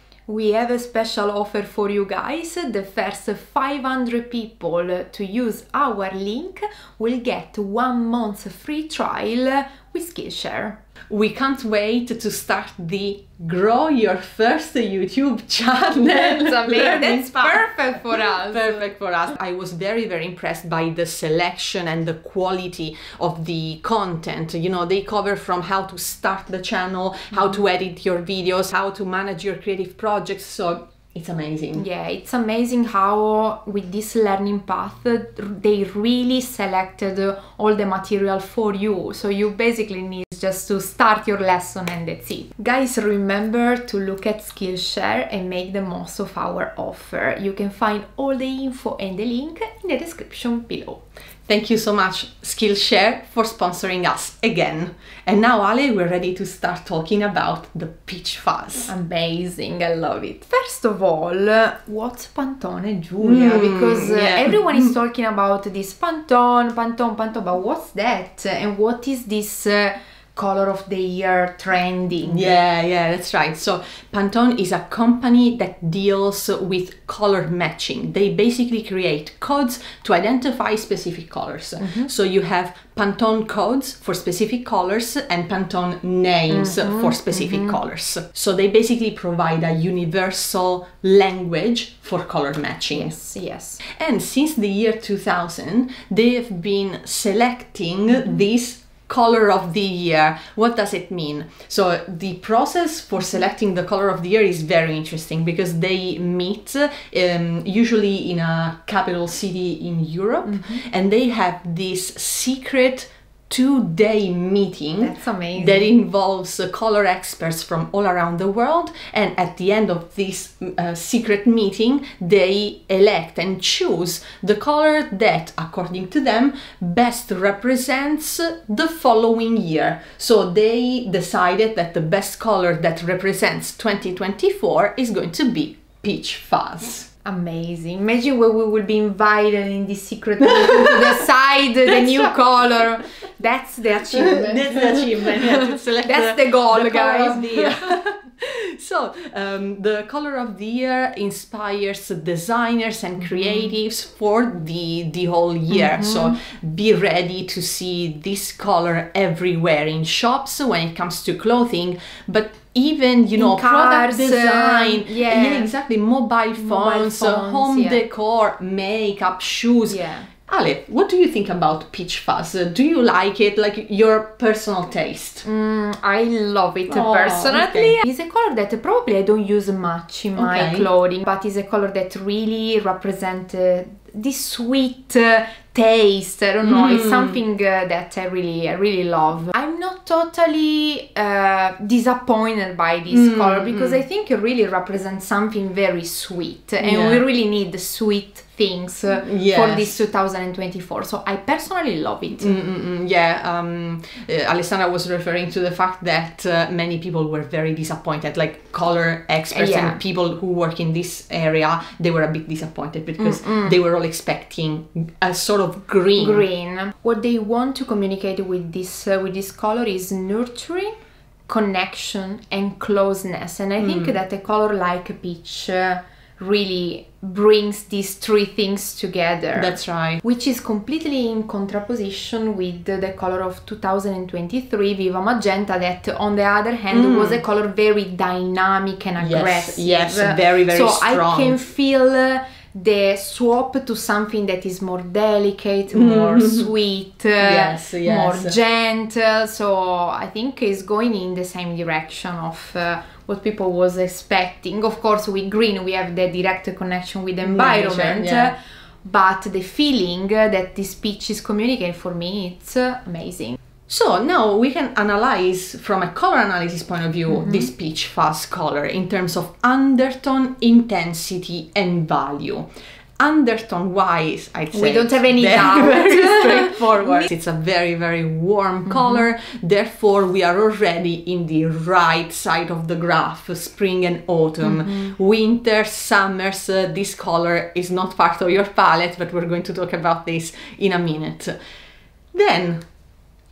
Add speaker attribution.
Speaker 1: We have a special offer for you guys. The first 500 people to use our link will get one month free trial with Skillshare.
Speaker 2: We can't wait to start the Grow Your First YouTube channel. learning
Speaker 1: That's perfect for us.
Speaker 2: Perfect for us. I was very, very impressed by the selection and the quality of the content. You know, they cover from how to start the channel, how to mm-hmm. edit your videos, how to manage your creative projects. So it's amazing.
Speaker 1: Yeah, it's amazing how uh, with this learning path uh, they really selected uh, all the material for you. So you basically need just to start your lesson and that's it. Guys, remember to look at Skillshare and make the most of our offer. You can find all the info and the link in the description below.
Speaker 2: Thank you so much, Skillshare, for sponsoring us again. And now, Ale, we're ready to start talking about the peach fuzz.
Speaker 1: Amazing, I love it. First of all, what's Pantone, Giulia?
Speaker 2: Mm,
Speaker 1: because uh,
Speaker 2: yeah.
Speaker 1: everyone is talking about this Pantone, Pantone, Pantone, but what's that? And what is this uh, color of the year trending?
Speaker 2: Yeah, yeah, that's right. So Pantone is a company that deals with color matching. They basically create codes to identify specific colors. Mm-hmm. So you have Pantone codes for specific colors and Pantone names mm-hmm, for specific mm-hmm. colors. So they basically provide a universal language for color matching.
Speaker 1: Yes, yes.
Speaker 2: And since the year 2000, they've been selecting this color of the year. What does it mean? So the process for selecting the color of the year is very interesting because they meet um, usually in a capital city in Europe and they have this secret two-day meeting
Speaker 1: That's amazing.
Speaker 2: that involves uh, color experts from all around the world and at the end of this uh, secret meeting they elect and choose the color that according to them best represents the following year so they decided that the best color that represents 2024 is going to be peach fuzz
Speaker 1: Amazing. Imagine where we will be invited in this secret meeting to decide the new color. That's the achievement.
Speaker 2: That's the achievement. yeah, select
Speaker 1: That's the goal,
Speaker 2: color
Speaker 1: guys.
Speaker 2: the so um, the color of the year inspires designers and creatives for the the whole year. So be ready to see this color everywhere in shops when it comes to clothing, but even you know
Speaker 1: cars,
Speaker 2: product design,
Speaker 1: um, yeah.
Speaker 2: exactly, mobile phones, uh,
Speaker 1: phones,
Speaker 2: home
Speaker 1: yeah.
Speaker 2: decor, makeup, shoes.
Speaker 1: Yeah.
Speaker 2: Ale, what do you think about peach fuzz? Do you like it? Like your personal taste?
Speaker 1: Mm, I love it
Speaker 2: Oh,
Speaker 1: personally.
Speaker 2: okay.
Speaker 1: It's a color that probably I don't use much in my
Speaker 2: Okay.
Speaker 1: clothing, but it's a color that really represents uh, this sweet uh, taste. I don't know. It's
Speaker 2: Mm.
Speaker 1: something uh, that I really, I really love. I'm not totally uh, disappointed by this
Speaker 2: Mm,
Speaker 1: color because I think it really represents something very sweet, and
Speaker 2: Yeah.
Speaker 1: we really need the sweet things uh, for this 2024. So I personally love it.
Speaker 2: Mm-mm-mm, yeah, um, uh, Alessandra was referring to the fact that uh, many people were very disappointed, like color experts
Speaker 1: Yeah.
Speaker 2: and people who work in this area, they were a bit disappointed because they were all expecting a sort of green.
Speaker 1: green. What they want to communicate with this uh, with this color is nurturing, connection, and closeness. And I think that a color like peach uh, really brings these three things together.
Speaker 2: That's right.
Speaker 1: which is completely in contraposition with the, color of 2023 Viva Magenta that on the other hand was a color very dynamic and
Speaker 2: Mm. Yes,
Speaker 1: aggressive.
Speaker 2: yes, very, very
Speaker 1: so I can feel uh, the swap to something that is more delicate, more sweet, uh,
Speaker 2: Yes, yes.
Speaker 1: more gentle. So I think it's going in the same direction of uh, what people was expecting. Of course, with green we have the direct connection with the environment.
Speaker 2: yeah.
Speaker 1: uh, But the feeling that this peach is communicating for me, it's uh, amazing.
Speaker 2: So now we can analyze from a color analysis point of view
Speaker 1: Mm-hmm.
Speaker 2: this peach fuzz color in terms of undertone, intensity, and value. Undertone wise, I'd say
Speaker 1: We don't have any
Speaker 2: very,
Speaker 1: doubt.
Speaker 2: very straightforward. it's a very, very warm
Speaker 1: Mm-hmm.
Speaker 2: color, therefore, we are already in the right side of the graph spring and autumn.
Speaker 1: Mm-hmm.
Speaker 2: Winter, summers, uh, this color is not part of your palette, but we're going to talk about this in a minute. Then,